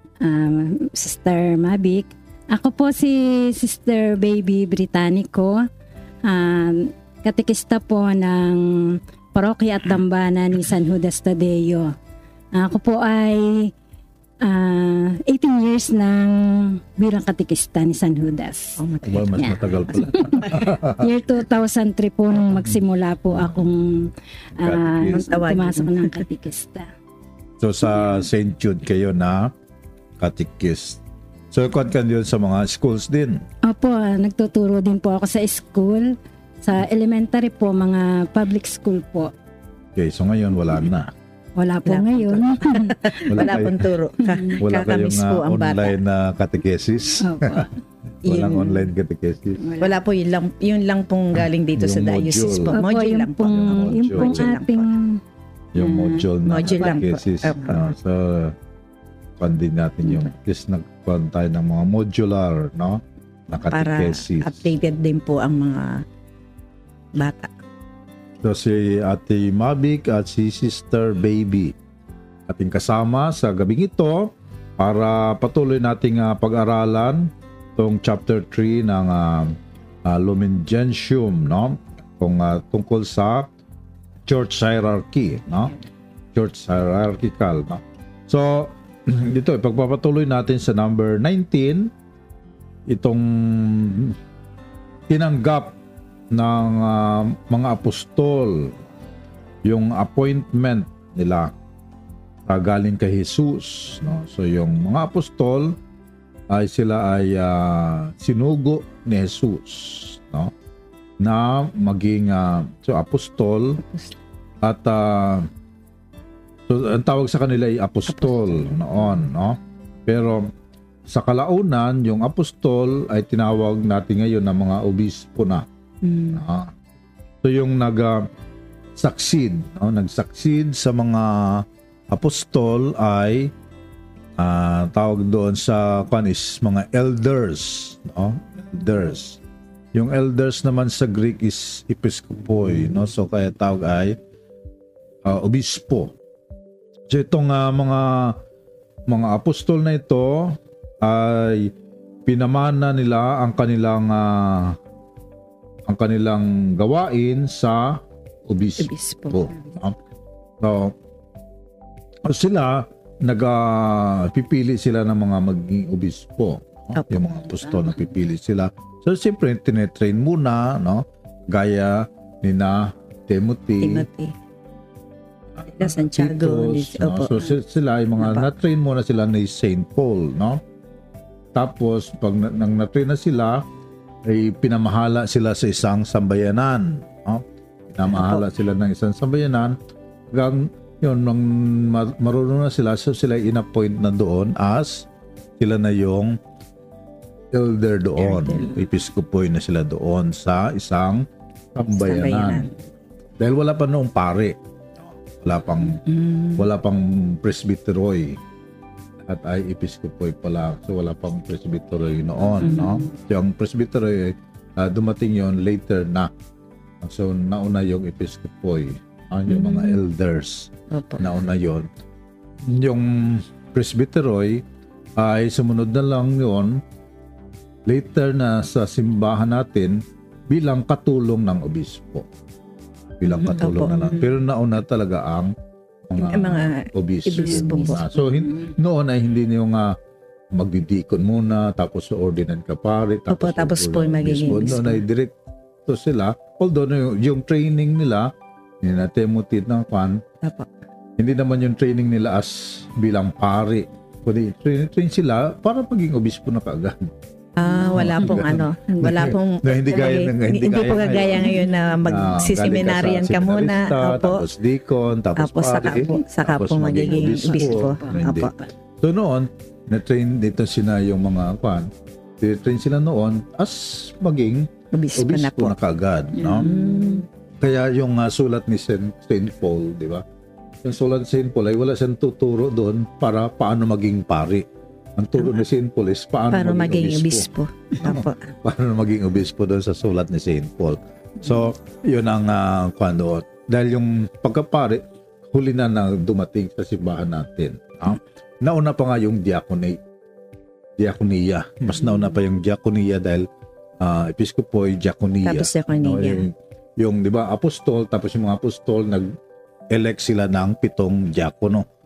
uh, Sister Mabik. Ako po si Sister Baby Britannico, uh, katikista po ng parokya at dambana ni San Judas Tadeo. Ako po ay uh, ah, 18 years ng bilang katikista ni San Judas. Oh, matagal. Well, mas yeah. matagal pala. Year 2003 po nung magsimula po akong uh, pumasok ng katikista. So sa St. Jude kayo na katikist. So kwan ka yun sa mga schools din? Opo, nagtuturo din po ako sa school. Sa elementary po, mga public school po. Okay, so ngayon wala na. Wala po wala ngayon. wala, wala pong turo. Ka- wala kayong uh, ang online na uh, catechesis. Opo. Walang yun, online catechesis. Wala. wala po yun lang, yun lang pong galing dito sa diocese po. Opo, module lang po. Yung pong ating yung module na module catechesis. Lang po. Uh, so, pandin natin yung is nagkuhan tayo ng mga modular, no? Na catechesis. Para updated din po ang mga bata. Ito si Ate Mabik at si Sister Baby. Ating kasama sa gabing ito para patuloy nating uh, pag-aralan tong chapter 3 ng uh, uh, Lumen Gentium, no? Kung uh, tungkol sa church hierarchy, no? Church hierarchical, no? So, dito, pagpapatuloy natin sa number 19, itong tinanggap ng ah, mga apostol yung appointment nila ah, galing kay Jesus. No? So, yung mga apostol ay sila ay ah, sinugo ni Jesus. No? Na maging ah, so apostol at ah, so, ang tawag sa kanila ay apostol, noon, no? Pero sa kalaunan, yung apostol ay tinawag natin ngayon na mga obispo na. Mm. no? So yung nag ah, no? nag-succeed sa mga apostol ay ah, tawag doon sa kan is mga elders, no? Elders. Yung elders naman sa Greek is episkopoi, no? So kaya tawag ay ah, obispo. So itong ah, mga mga apostol na ito ay pinamana nila ang kanilang ah, ang kanilang gawain sa obispo. Obispo. Po. No? So, sila nagpipili sila ng mga maging obispo. No? Opo. Yung mga apostol na pipili sila. So siyempre tinetrain muna, no? Gaya ni na Timothy, Timothy. Na Santiago. Titus, no? Opo. So si- sila yung mga Opo. na-train muna sila ni Saint Paul, no? Tapos pag na- nang na-train na sila, ay pinamahala sila sa isang sambayanan, no? Pinamahala sila ng isang sambayanan hanggang yun, nang ma- marunong na sila, so sila in-appoint na doon as sila na yung elder doon. Episkopoy na sila doon sa isang sambayanan. Sambayanan. Dahil wala pa noong pare. Wala pang Mm. wala pang presbyteroy at ay episkopoy pala. So wala pang presbyteroy noon, no? So ang presbyteroy ah, dumating yon later na. So nauna yung episkopoy, ah, yung mga elders. Opo. Nauna yon. Yung presbyteroy ay sumunod na lang yon later na sa simbahan natin bilang katulong ng obispo. Bilang Mhm, katulong opo. na lang. Pero nauna talaga ang mga, Ang mga obispo. obispo po. Ah, so hin- noon ay hindi niyo nga magdidikon muna tapos ordinan ka pare Opo, tapos po ordinan magiging obispo. Noon ay direkto sila although no, yung, yung training nila ni na Timothy ng Kwan Opo. hindi naman yung training nila as bilang pare kundi train, train sila para maging obispo na kaagad Ah, wala pong ano, wala pong Na hindi gaya ng- hindi hindi, po gaya kagaya ngayon na Ah, magsiseminaryan ka sa muna. Opo. tapos deacon tapos, Tapos saka pare po, saka tapos po magiging. Hindi. Opo. So noon, na-train dito sila yung mga kwan. Train sila noon as maging Obispo, obispo na po. na kagad, no? Mm. Kaya yung ah, sulat ni Saint, Saint Paul, di ba? Yung sulat ni Saint Paul ay wala siyang tuturo doon para paano maging pari. Ang turo ni Saint Paul is paano, Para maging obispo. obispo. Opo. Paano maging obispo doon sa sulat ni Saint Paul. So, yun ang uh, kwan doon. Dahil yung pagkapari, huli na na dumating sa simbahan natin. ah. Nauna pa nga yung diaconate. Diakonia. Mas nauna pa yung diakonia dahil uh, episkopoy, diakonia. Tapos sa kanya. No, yung, yung, di ba, apostol, tapos yung mga apostol, nag-elect sila ng pitong diakono.